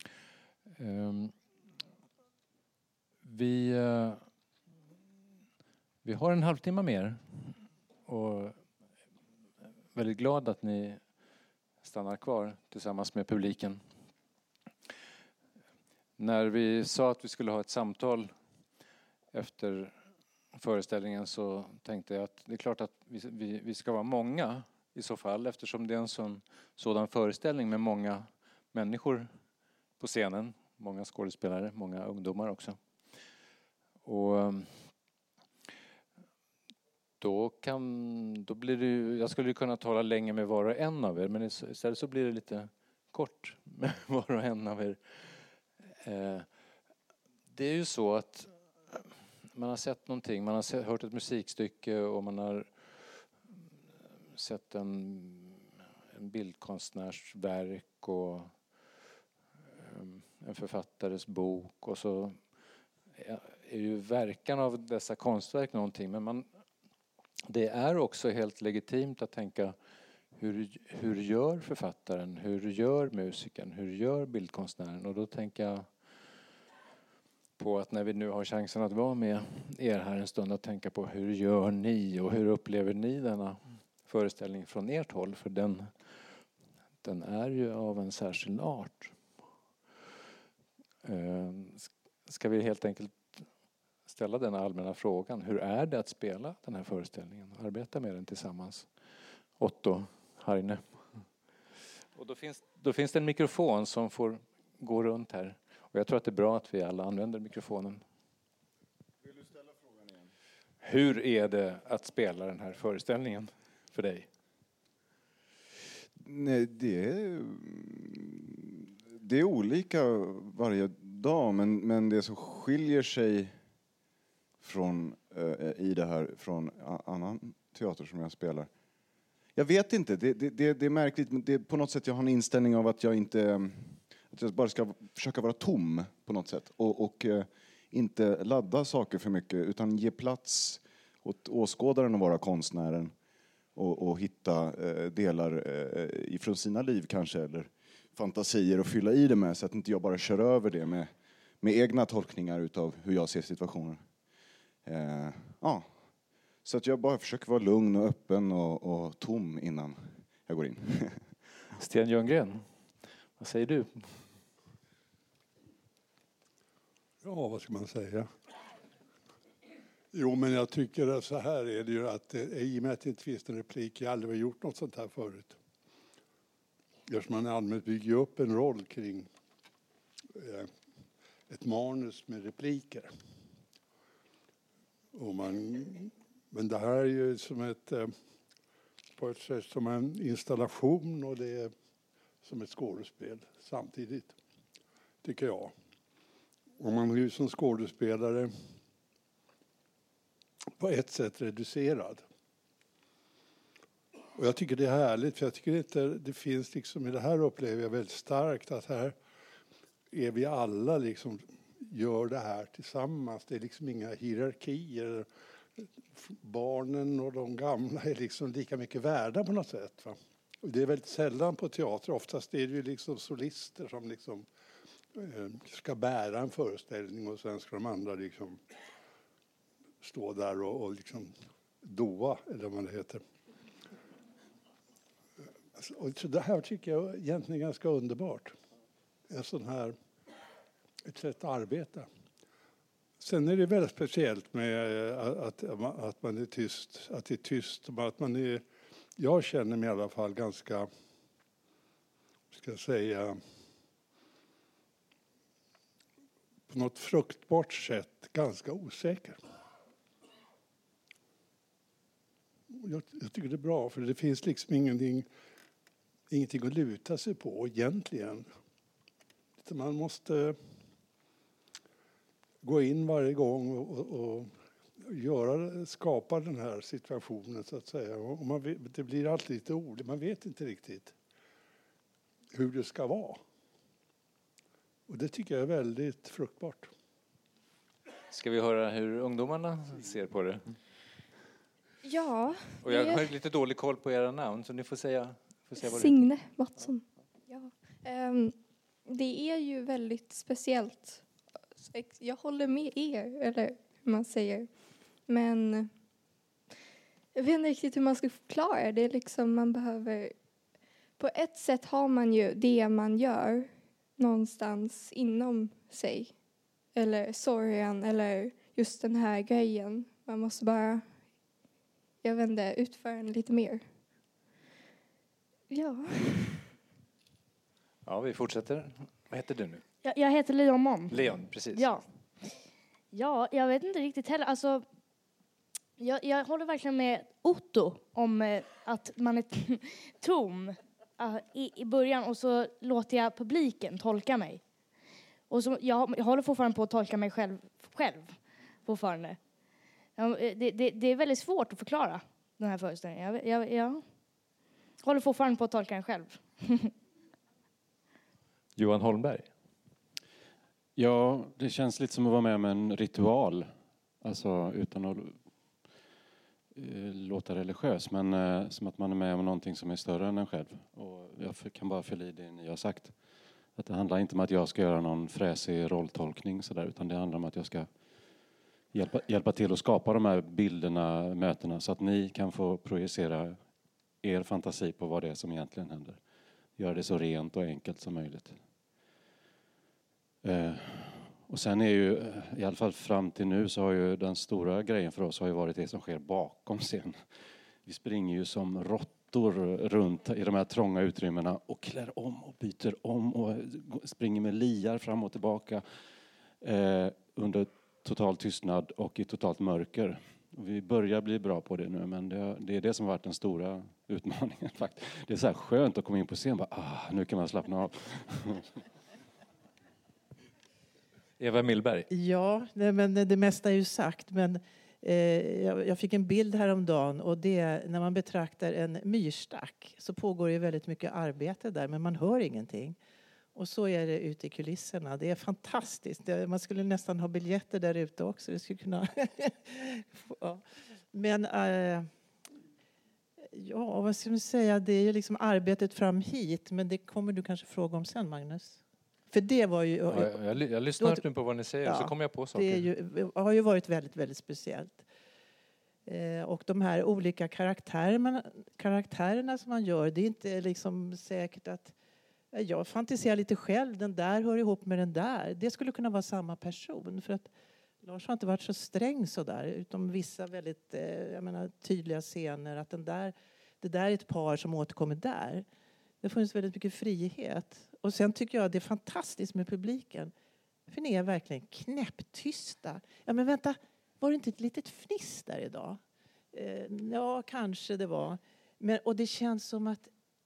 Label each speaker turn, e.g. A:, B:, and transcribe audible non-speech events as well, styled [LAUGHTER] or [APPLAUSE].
A: um, [LAUGHS] vi, uh, vi har en halvtimme mer och väldigt glad att ni stannar kvar tillsammans med publiken. När vi sa att vi skulle ha ett samtal efter föreställningen så tänkte jag att det är klart att vi, vi, vi ska vara många i så fall eftersom det är en sån, sådan föreställning med många människor på scenen. Många skådespelare, många ungdomar också. Och ehm, då, kan, då blir det ju, jag skulle kunna tala länge med var och en av er men istället så blir det lite kort [LAUGHS] med var och en av er. Eh, det är ju så att ehm, man har sett någonting, man har hört ett musikstycke och man har eh, sett en, en bildkonstnärs verk och eh, en författares bok och så är ju verkan av dessa konstverk någonting. Men man, det är också helt legitimt att tänka hur, hur gör författaren, hur gör musikern, hur gör bildkonstnären? Och då tänker jag på att när vi nu har chansen att vara med er här en stund att tänka på hur gör ni och hur upplever ni denna föreställning från ert håll? För den, den är ju av en särskild art. Ehm, ska vi helt enkelt ställa den allmänna frågan. Hur är det att spela den här föreställningen? Arbeta med den tillsammans. Otto Harine. Och då finns, då finns det en mikrofon som får gå runt här. Och jag tror att det är bra att vi alla använder mikrofonen.
B: Vill du ställa frågan igen?
A: Hur är det att spela den här föreställningen för dig?
B: Nej, det är, det är olika varje dag men, men det som skiljer sig från, eh, i det här från annan teater som jag spelar. Jag vet inte, det, det, det, det är märkligt. Det är på något sätt jag har en inställning av att jag inte att jag bara ska försöka vara tom på något sätt och, och eh, inte ladda saker för mycket utan ge plats åt åskådaren att vara konstnären och, och hitta eh, delar eh, ifrån sina liv kanske eller fantasier och fylla i det med så att inte jag bara kör över det med, med egna tolkningar utav hur jag ser situationen. Eh, ja. Så att jag bara försöker vara lugn och öppen och, och tom innan jag går in. [LAUGHS]
A: Sten Ljunggren, vad säger du?
C: Ja, vad ska man säga? Jo, men jag tycker att så här är det ju att eh, i och med att det inte finns en replik, jag har aldrig gjort något sånt här förut. Eftersom man allmänt bygger upp en roll kring eh, ett manus med repliker. Och man, men det här är ju som ett, eh, på ett sätt som en installation och det är som ett skådespel samtidigt, tycker jag om man blir som skådespelare på ett sätt reducerad. Och jag tycker det är härligt, för jag tycker inte det finns liksom, i det här upplever jag väldigt starkt att här är vi alla liksom gör det här tillsammans. Det är liksom inga hierarkier. Barnen och de gamla är liksom lika mycket värda på något sätt. Va? Det är väldigt sällan på teater. Oftast är det ju liksom solister som liksom Eh, ska bära en föreställning och sen ska de andra liksom stå där och, och liksom doa, eller vad det heter. Alltså, och så det här tycker jag egentligen är ganska underbart. En sån här ett sätt att arbeta. Sen är det väldigt speciellt med eh, att, att man är tyst, att det är tyst. Att man är, jag känner mig i alla fall ganska, ska jag säga, på något fruktbart sätt ganska osäker. Jag, jag tycker det är bra, för det finns liksom ingenting, ingenting att luta sig på egentligen. Man måste gå in varje gång och, och göra, skapa den här situationen så att säga. Och man det blir alltid lite ord, man vet inte riktigt hur det ska vara. Och det tycker jag är väldigt fruktbart.
A: Ska vi höra hur ungdomarna ser på det?
D: Ja,
A: Och jag har lite dålig koll på era namn så ni får säga, får säga vad det
D: Signe Mattsson. Ja. Ehm, det är ju väldigt speciellt. Jag håller med er, eller hur man säger. Men jag vet inte riktigt hur man ska förklara det. är liksom man behöver... På ett sätt har man ju det man gör någonstans inom sig. Eller sorgen, eller just den här grejen. Man måste bara, jag vet inte, utföra den lite mer. Ja.
A: Ja, vi fortsätter. Vad heter du nu?
E: Jag, jag heter Leon Mon.
A: Leon, precis.
E: Ja. Ja, jag vet inte riktigt heller. Alltså, jag, jag håller verkligen med Otto om eh, att man är tom i, i början och så låter jag publiken tolka mig. Och så, jag, jag håller fortfarande på att tolka mig själv, själv fortfarande. Det, det, det är väldigt svårt att förklara den här föreställningen. Jag, jag, jag håller fortfarande på att tolka den själv. [LAUGHS]
A: Johan Holmberg.
F: Ja, det känns lite som att vara med om en ritual. Alltså utan att Eh, låta religiös, men eh, som att man är med om någonting som är större än en själv. Och jag kan bara fylla i det ni har sagt. Att det handlar inte om att jag ska göra någon fräsig rolltolkning sådär, utan det handlar om att jag ska hjälpa, hjälpa till att skapa de här bilderna, mötena, så att ni kan få projicera er fantasi på vad det är som egentligen händer. Göra det så rent och enkelt som möjligt. Eh, och sen är ju, i alla fall fram till nu, så har ju den stora grejen för oss har ju varit det som sker bakom scen. Vi springer ju som råttor runt i de här trånga utrymmena och klär om och byter om och springer med liar fram och tillbaka eh, under total tystnad och i totalt mörker. Vi börjar bli bra på det nu, men det, det är det som har varit den stora utmaningen. [LAUGHS] faktiskt. Det är så här skönt att komma in på scen, bara, ah, nu kan man slappna av. [LAUGHS]
A: Eva Milberg?
G: Ja, nej, men det mesta är ju sagt. Men eh, jag, fick en bild häromdagen och det är när man betraktar en myrstack så pågår ju väldigt mycket arbete där men man hör ingenting. Och så är det ute i kulisserna. Det är fantastiskt. Man skulle nästan ha biljetter där ute också. Det skulle kunna... [LAUGHS] ja. Men eh, ja, vad ska man säga? Det är ju liksom arbetet fram hit men det kommer du kanske fråga om sen, Magnus. För det var ju...
A: Ja, jag, jag, jag lyssnar nu på vad ni säger
G: Ja,
A: så kommer jag på saker.
G: Det ju, har ju varit väldigt, väldigt speciellt. Eh, och de här olika karaktärerna, karaktärerna som man gör, det är inte liksom säkert att ja, jag fantiserar lite själv, den där hör ihop med den där. Det skulle kunna vara samma person. För att Lars har inte varit så sträng så där, utom vissa väldigt eh, menar, tydliga scener. Att den där, det där är ett par som återkommer där. Det har funnits väldigt mycket frihet. Och sen tycker jag det är fantastiskt med publiken. För ni är verkligen knäpptysta. Ja, men vänta, var det inte ett litet fniss där idag? Eh, ja, kanske det var. Men, och det känns som att,